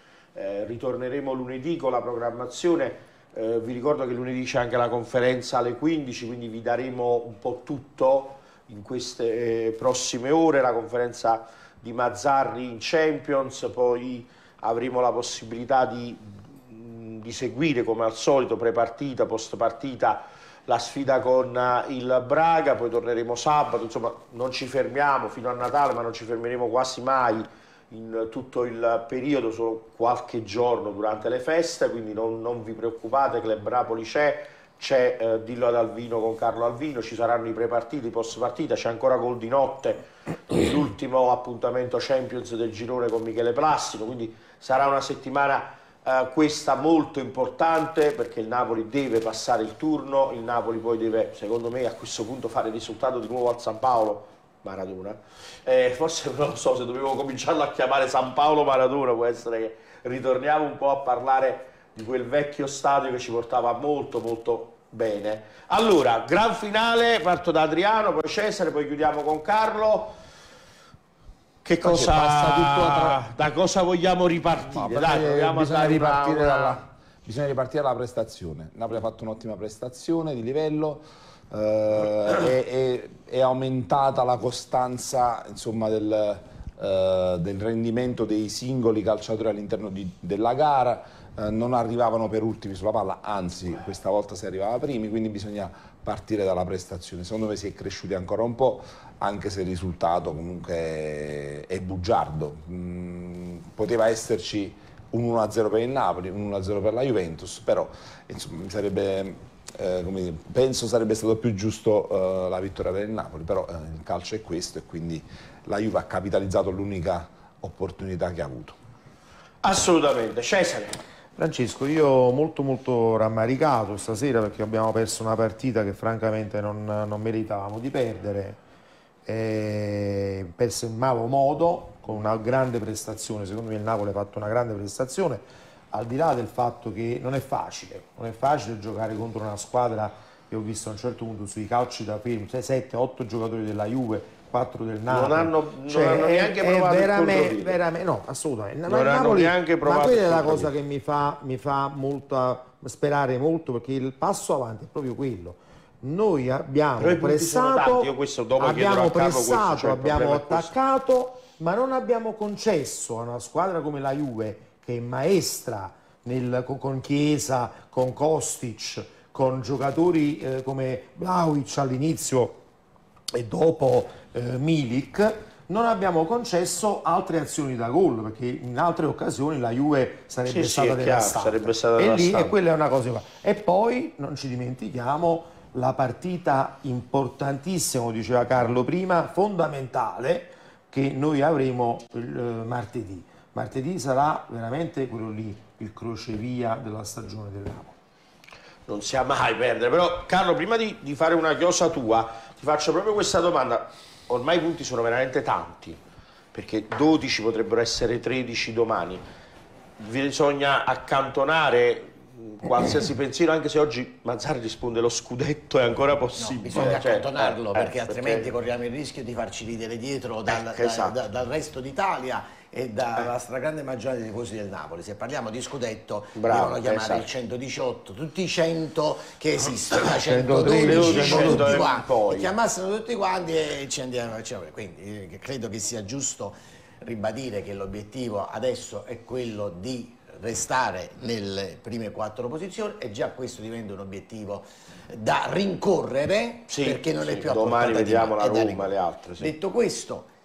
Eh, ritorneremo lunedì con la programmazione. Eh, vi ricordo che lunedì c'è anche la conferenza alle 15, quindi vi daremo un po' tutto in queste eh, prossime ore, la conferenza di Mazzarri in Champions, poi avremo la possibilità di mh, di seguire come al solito pre-partita, post-partita la sfida con eh, il Braga, poi torneremo sabato, insomma non ci fermiamo fino a Natale ma non ci fermeremo quasi mai in tutto il periodo, solo qualche giorno durante le feste, quindi non, non vi preoccupate, Club Napoli c'è, c'è eh, Dillo ad Alvino con Carlo Alvino, ci saranno i pre-partiti, post-partita, c'è ancora Gol di Notte, l'ultimo appuntamento Champions del girone con Michele Plastico, quindi sarà una settimana eh, questa molto importante perché il Napoli deve passare il turno, il Napoli poi deve, secondo me, a questo punto fare il risultato di nuovo al San Paolo. Maradona, Eh, forse non lo so se dovevo cominciarlo a chiamare San Paolo Maradona, può essere che ritorniamo un po' a parlare di quel vecchio stadio che ci portava molto molto bene. Allora, gran finale, parto da Adriano, poi Cesare, poi chiudiamo con Carlo. Che cosa, da cosa vogliamo ripartire? No, Dai, bisogna, ripartire una- dalla, bisogna ripartire dalla prestazione. Napoli ha fatto un'ottima prestazione di livello, eh, è, è- è aumentata la costanza insomma, del, eh, del rendimento dei singoli calciatori all'interno della gara. eh, non arrivavano per ultimi sulla palla, anzi questa volta si arrivava primi, quindi bisogna partire dalla prestazione. Secondo me si è cresciuti ancora un po', anche se il risultato comunque è bugiardo. Mm, poteva esserci un 1-0 per il Napoli, un 1-0 per la Juventus, però insomma, sarebbe, eh, dire, penso sarebbe stato più giusto eh, la vittoria del Napoli, però eh, il calcio è questo e quindi la Juve ha capitalizzato l'unica opportunità che ha avuto. Assolutamente, Cesare. Francesco, io molto molto rammaricato stasera perché abbiamo perso una partita che francamente non, non meritavamo di perdere. E perso in malo modo, con una grande prestazione. Secondo me il Napoli ha fatto una grande prestazione, al di là del fatto che non è facile, non è facile giocare contro una squadra che ho visto a un certo punto sui calci da fermo, 7, 8 giocatori della Juve, 4 del Napoli. hanno- non Cioè, hanno è- neanche è provato il veramente, veramente, no, assolutamente. Non Ma hanno Napoli- neanche provato Ma quella è la cosa che mi fa, mi fa molta, sperare molto perché il passo avanti è proprio quello. Noi abbiamo pressato, tanti, io questo dopo chiederò abbiamo a Carlo questo, pressato, cioè abbiamo è attaccato, ma non abbiamo concesso a una squadra come la Juve, che è maestra nel- con, con Chiesa, con Kostic, con giocatori eh, come Vlaovic all'inizio e dopo eh, Milik non abbiamo concesso altre azioni da gol perché in altre occasioni la Juve sarebbe Sì, sì, stata chiaro, devastata sarebbe stata e, lì, e quella è una cosa e poi non ci dimentichiamo la partita importantissima diceva Carlo prima fondamentale che noi avremo il eh, martedì martedì sarà veramente quello lì il crocevia della stagione del Napoli non sia mai perdere. Però, Carlo, prima di, di fare una chiosa tua, ti faccio proprio questa domanda. Ormai i punti sono veramente tanti, perché 12 potrebbero essere 13 domani. Bisogna accantonare qualsiasi pensiero, anche se oggi Mazzarri risponde lo scudetto è ancora possibile. Bisogna Cioè, accantonarlo eh, eh, perché altrimenti corriamo il rischio di farci ridere dietro dal, Ecco, esatto. da- da- dal resto d'Italia e dalla stragrande maggioranza dei tifosi del Napoli. Se parliamo di scudetto Bravo, devono chiamare esatto. il 118, tutti i 100 che esistono, da 113, 112 100 tutti e quanti. poi. Chiamassero tutti quanti e ci andiamo. cioè, quindi eh, credo che sia giusto ribadire che l'obiettivo adesso è quello di restare nelle prime quattro posizioni e già questo diventa un obiettivo da rincorrere Sì, perché non è sì, più a domani vediamo la è Roma, le altre, sì. Detto questo,